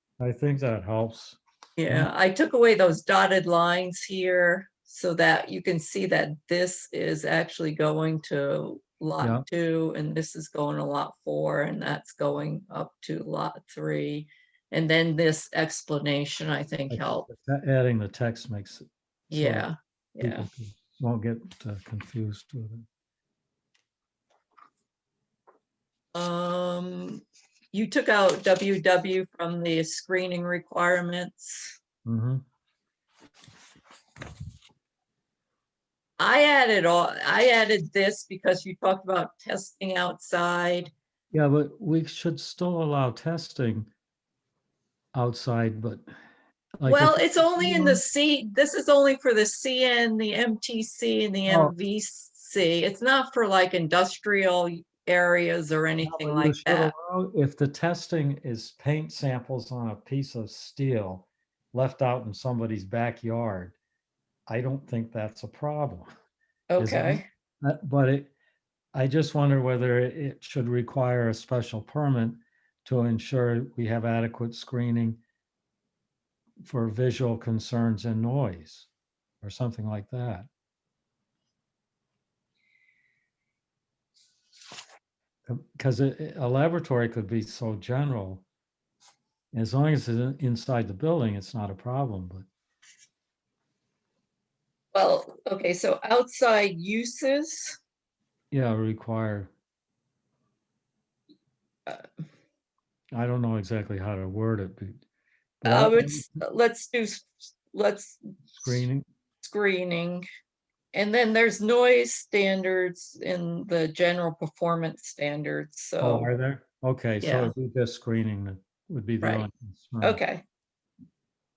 I think that helps. Yeah, Mm-hmm. I took away those dotted lines here so that you can see that this is actually going to Yeah. lot two and this is going to lot four and that's going up to lot three. And then this explanation, I think, Like, helped. a- Adding the text makes it. so Yeah, yeah. people c- Won't get uh, confused with it. Mm-hmm. Um, you took out WW from the screening requirements. Mhm. I added all, I added this because you talked about testing outside. Yeah, but we should still allow testing outside, but. like, if Well, you- it's only in the C, this is only for the CN, the MTC and the Oh. MVC. It's not for like industrial areas or anything Well, you like should that. allow- If the testing is paint samples on a piece of steel left out in somebody's backyard, I don't think that's a problem. is it? Okay, Uh, But it, I just wonder whether it should require a special permit to ensure we have adequate screening for visual concerns and noise, or something like that. Because Um, a laboratory could be so general. As long as it's in- inside the building, it's not a problem, but well, okay, so outside uses, Yeah, require. Uh, I don't know exactly how to word it. but- but I I'll- would, s- let's do, s- let's Screening, screening. And then there's noise standards in the general performance standards, so. oh, are there? Okay, yeah. so it'd be just screening that would be the Right. only concern. Okay.